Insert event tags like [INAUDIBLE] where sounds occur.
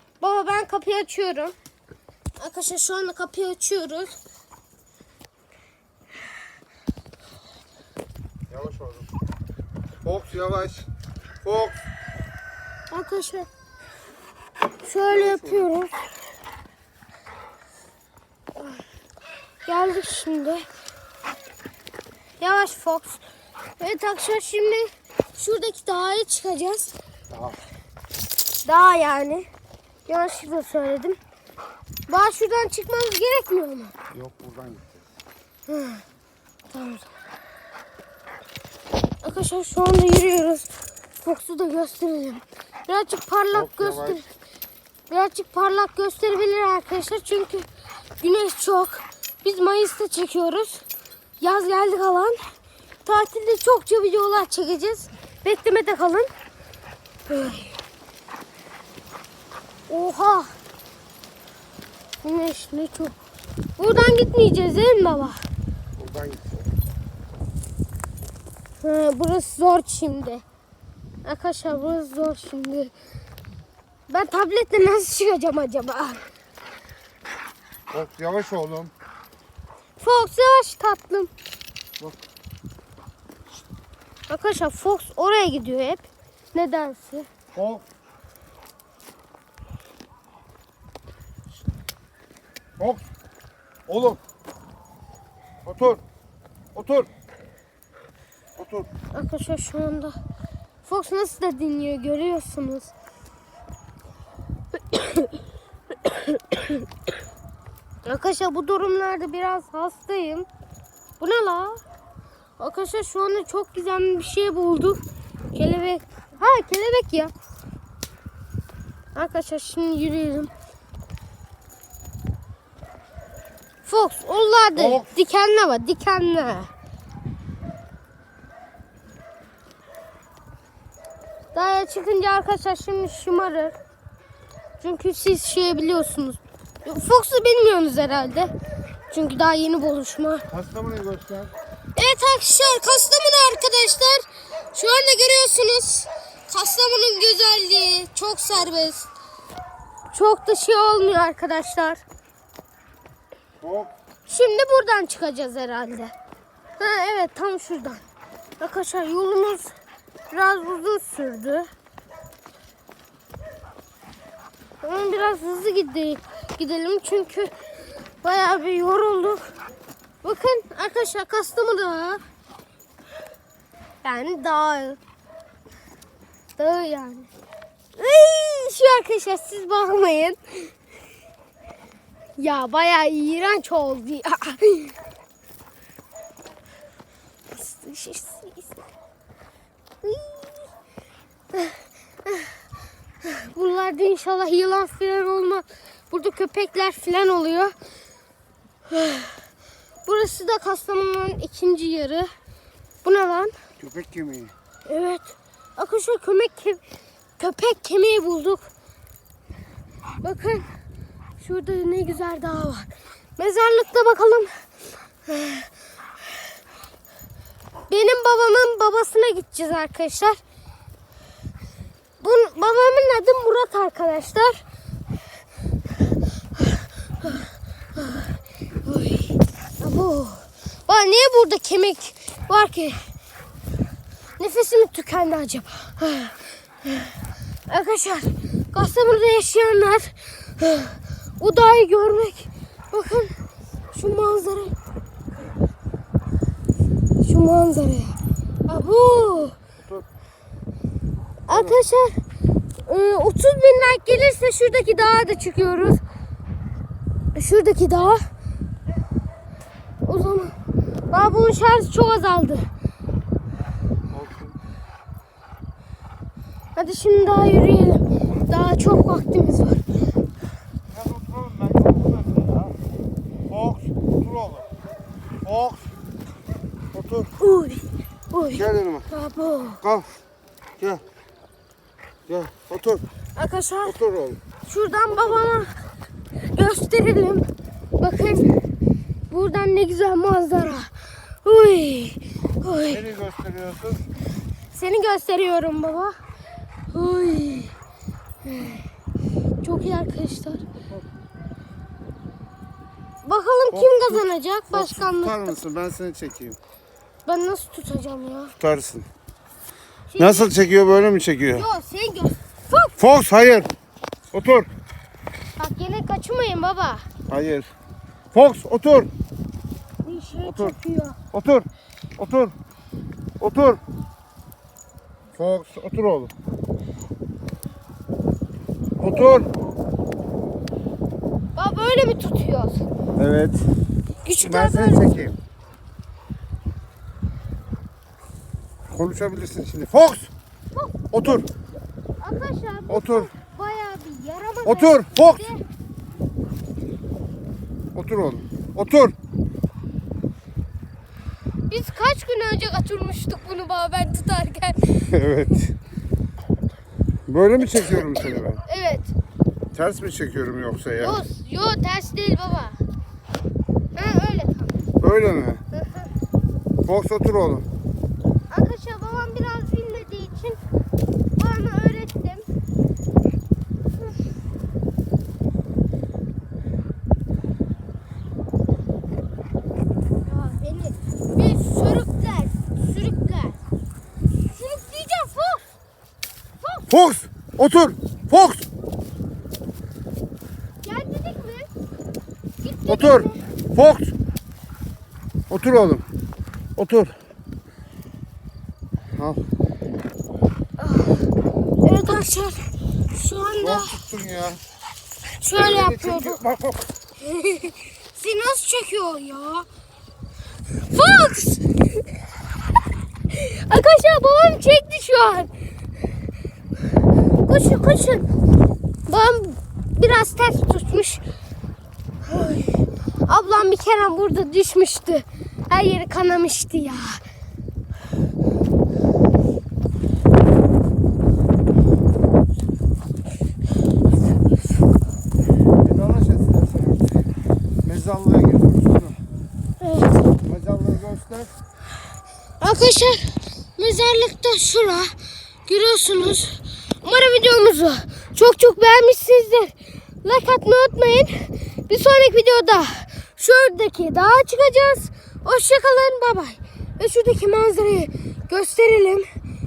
Baba ben kapıyı açıyorum. Arkadaşlar şu anda kapıyı açıyoruz. Yavaş oğlum. Fox yavaş. Fox. Arkadaşlar şöyle yapıyoruz. Geldik şimdi. Yavaş Fox. Evet arkadaşlar şimdi şuradaki dağa çıkacağız. Daha. Dağ yani. Yanlışlıkla söyledim. Daha şuradan çıkmamız gerekmiyor mu? Yok buradan gitti. Tamam. Arkadaşlar şu anda yürüyoruz. Fox'u da gösterelim. Birazcık parlak Fox, göster. yavaş. Birazcık parlak gösterebilir arkadaşlar çünkü güneş çok. Biz Mayıs'ta çekiyoruz. Yaz geldi kalan. Tatilde çokça videolar çekeceğiz. Beklemede kalın. Oha. Güneş ne çok. Buradan gitmeyeceğiz değil mi baba? Buradan. Ha, burası zor şimdi. Arkadaşlar burası zor şimdi. Ben tabletle nasıl çıkacağım acaba? Fox yavaş oğlum. Fox yavaş tatlım. Bak. Arkadaşlar Fox oraya gidiyor hep. Nedense. Fox. Fox. Oğlum. Otur. Otur. Otur. Arkadaşlar şu anda Fox nasıl da dinliyor görüyorsunuz. Arkadaşlar bu durumlarda biraz hastayım. Bu ne la? Arkadaşlar şu anda çok güzel bir şey bulduk. Kelebek. Ha kelebek ya. Arkadaşlar şimdi yürüyelim. Fox onlarda Fox. dikenli var dikenli. Dağa çıkınca arkadaşlar şimdi şımarır. Çünkü siz şey biliyorsunuz. Fox'u bilmiyorsunuz herhalde. Çünkü daha yeni buluşma. Hastamanı göster. Evet arkadaşlar Kastamonu arkadaşlar. Şu anda görüyorsunuz. Kastamonu'nun güzelliği çok serbest. Çok da şey olmuyor arkadaşlar. Fox. Şimdi buradan çıkacağız herhalde. Ha evet tam şuradan. Arkadaşlar yolumuz biraz uzun sürdü. Ama biraz hızlı gide- gidelim çünkü bayağı bir yorulduk. Bakın arkadaşlar Kastamonu Dağı. Yani dağı. Dağı yani. Ay, şu arkadaşlar siz bakmayın. Ya bayağı iğrenç oldu ya. Buralarda inşallah yılan falan olmaz. Burada köpekler falan oluyor. Burası da Kastamonu'nun ikinci yarı. Bu ne lan? Köpek kemiği. Evet. Arkadaşlar köpek, ke- köpek kemiği bulduk. Bakın. Şurada ne güzel dağ var. Mezarlıkta bakalım. Benim babamın babasına gideceğiz arkadaşlar. Bu, babamın adı Murat arkadaşlar. Oy. Abo. Aa, niye burada kemik var ki? Nefesim tükendi acaba? Arkadaşlar Kastamonu'da yaşayanlar bu dağı görmek bakın şu manzara. Şu manzaraya Abu! Arkadaşlar e, 30 bin like gelirse şuradaki dağa da çıkıyoruz. Şuradaki dağa. O zaman daha bunun şarjı çok azaldı Olsun. Hadi şimdi daha yürüyelim. Daha çok vaktimiz var. Biraz oturalım ben yoruldum ya. Fox. Otur oğlum. Fox. Otur. Uy. Uy. Gel yanıma. Abo. Kalk. Gel. Gel. Otur. Arkadaşlar Otur oğlum. şuradan babama gösterelim. Bakın buradan ne güzel manzara. Uy. Uy. Nereye gösteriyorsun? Seni gösteriyorum baba. Uy. Çok iyi arkadaşlar. Bakalım kim kazanacak Tutar başkanlık. mısın? Ben seni çekeyim. Ben nasıl tutacağım ya? Tutarsın. Şimdi- Nasıl çekiyor böyle mi çekiyor? Yok sen gör. Fuk. Fox hayır. Otur. Bak yine kaçmayın baba. Hayır. Fox otur. Otur. çekiyor. Otur. Otur. Otur. Fox otur oğlum. Otur. Baba böyle mi tutuyoruz? Evet. Ben Küçükler seni böyle. çekeyim. Konuşabilirsin şimdi. Fox. Otur. Arkadaşlar bu Otur. bayağı bir yaramaz. Otur. Fox. Otur oğlum. Otur. Biz kaç gün önce kaçırmıştık bunu baba ben tutarken. [LAUGHS] evet. Böyle mi çekiyorum seni ben? Evet. Ters mi çekiyorum yoksa ya? Yo, yo ters değil baba. Ha öyle tam. Böyle mi? Fox otur oğlum. Arkadaşlar babam biraz bilmediği için bana öğrettim. Ya beni bir sürükler, sürükler. Sürükleyeceğim Fox. Fox otur. Fox Gel dedik mi? Otur. mi? Fox. Otur oğlum. Otur. Al. Evet arkadaşlar şu anda tuttun ya. şöyle yapıyordum. Bak bak. [LAUGHS] Seni nasıl çekiyor ya? Fox! [LAUGHS] Arkadaşlar babam çekti şu an. Koşun koşun. Babam biraz ters tutmuş. Ay. Ablam bir kere burada düşmüştü. Her yeri kanamıştı ya. Mezarlığa. Şunu. Evet. Mezarlığı göster. Arkadaşlar mezarlıkta şura görüyorsunuz. Umarım videomuzu çok çok beğenmişsinizdir. Like atmayı unutmayın. Bir sonraki videoda şuradaki dağa çıkacağız. Hoşçakalın bay bay. Ve şuradaki manzarayı gösterelim.